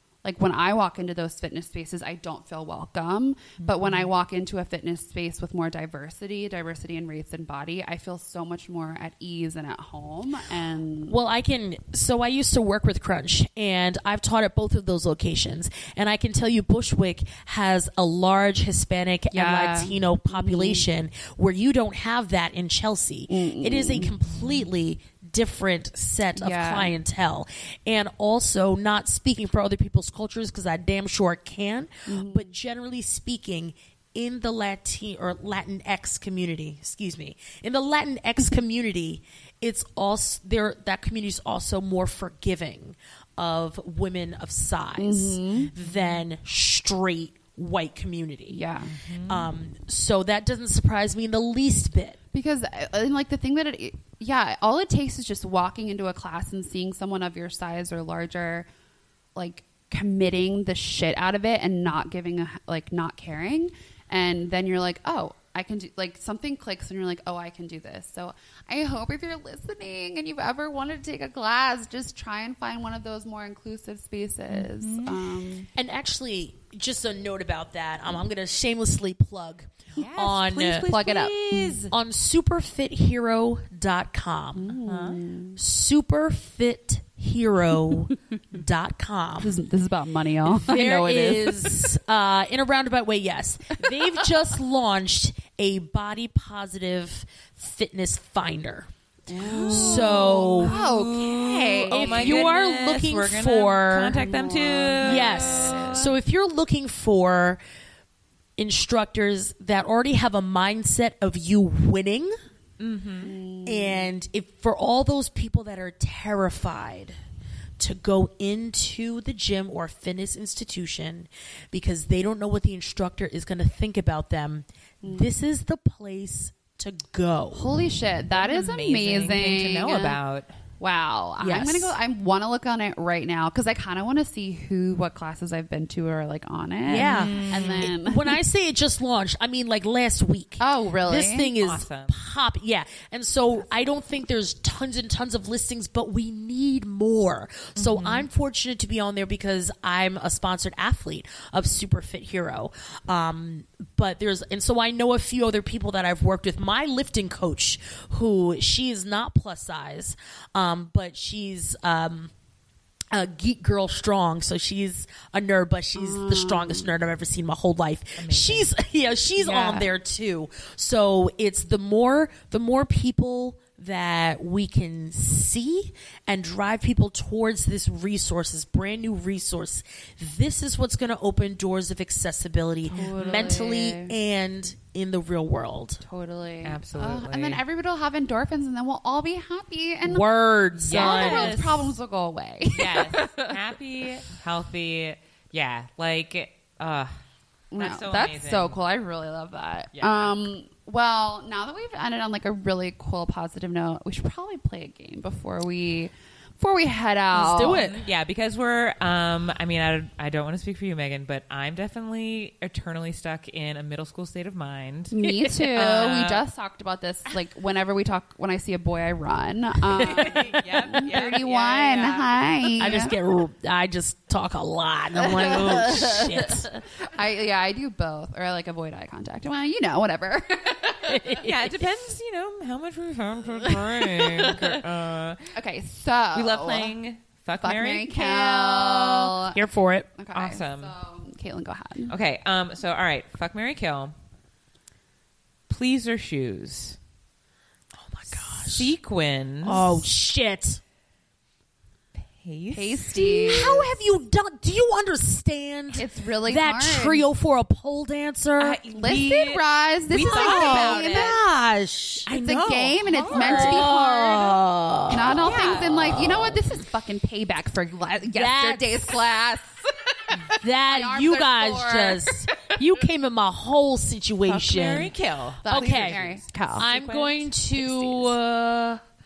like when I walk into those fitness spaces, I don't feel welcome. But when I Mm-hmm. walk into a fitness space with more diversity, diversity in race and body, I feel so much more at ease and at home. And Well, I can. So I used to work with Crunch, and I've taught at both of those locations. And I can tell you, Bushwick has a large Hispanic Yeah. and Latino population where you don't have that in Chelsea. It is a completely different set of Yeah. clientele. And also, not speaking for other people's cultures, because I damn sure can, mm-hmm. but generally speaking, in the Latin or Latinx community, excuse me, in the Latinx community, it's also there. That community is also more forgiving of women of size mm-hmm. than straight white community. yeah. Um, so that doesn't surprise me in the least bit. Because uh, and like the thing that it yeah, all it takes is just walking into a class and seeing someone of your size or larger like committing the shit out of it and not giving a like not caring and then you're like, "Oh, I can do like something clicks and you're like, "Oh, I can do this." So, I hope if you're listening and you've ever wanted to take a class, just try and find one of those more inclusive spaces. Um And actually, just a note about that. Um, I'm going to shamelessly plug on please, uh, please, plug it up. please. on superfithero.com. Superfithero.com. this is, this is about money, y'all. I know it is. is, uh, in a roundabout way, yes. They've just launched a body positive fitness finder. So, Okay. Oh if my you are goodness, looking we're gonna for contact them too. Yes. So if you're looking for instructors that already have a mindset of you winning, mm-hmm. and if for all those people that are terrified to go into the gym or fitness institution because they don't know what the instructor is going to think about them, mm. this is the place to go. Holy shit, that is amazing, thing to know about. Wow. I'm gonna go. I want to look on it right now because I kind of want to see who, what classes I've been to are like on it. Yeah. and then when I say it just launched, I mean like last week. Oh, really? This thing is Awesome. pop. Yeah. And so I don't think there's tons and tons of listings, but we need more. So I'm fortunate to be on there because I'm a sponsored athlete of Super Fit Hero. Um, but there's, and so I know a few other people that I've worked with. My lifting coach, who she is not plus size, um, but she's, um, a geek girl strong, so she's a nerd, but she's the strongest nerd I've ever seen in my whole life. She's yeah, she's Yeah. on there too. So it's the more the more people that we can see and drive people towards this resource, this brand new resource. This is what's going to open doors of accessibility mentally and in the real world. totally, Absolutely. Uh, and then everybody will have endorphins, and then we'll all be happy, and Words, all the world's problems will go away. yes, happy, healthy. Yeah, like uh, No, that's so that's so cool. I really love that. Yeah. Um, well, now that we've ended on like a really cool positive note, we should probably play a game before we before we head out. Let's do it. Yeah, because we're. Um, I mean, I, I don't want to speak for you, Megan, but I'm definitely eternally stuck in a middle school state of mind. Me too. Uh, we just talked about this. Like whenever we talk, when I see a boy, I run. Um, Thirty-one. Hi. I just get, I just talk a lot. And I'm like, oh shit. I yeah, I do both, or I like avoid eye contact. Well, you know, whatever. yeah, it depends. You know how much we found to drink. Uh, okay, so we love playing Fuck, Fuck Mary, Mary Kill. Kill. Here for it. Okay, Awesome. So, Caitlin, go ahead. Okay, um, so all right, Fuck Mary Kill. Pleaser shoes. Oh my gosh. Sequins. Oh shit. Paste. Pasty. How have you done? Do you understand? It's really that hard. trio for a pole dancer. I- Listen, we- Roz, this we is thought a about game. it. Gosh. It's a game, and it's meant to be hard. Not all Yeah. things in life. You know what? This is fucking payback for la- yesterday's class. that you guys just you came in my whole Fuck situation. Mary Kill. Fuck Okay. Mary Kill. I'm Sequence, going to uh,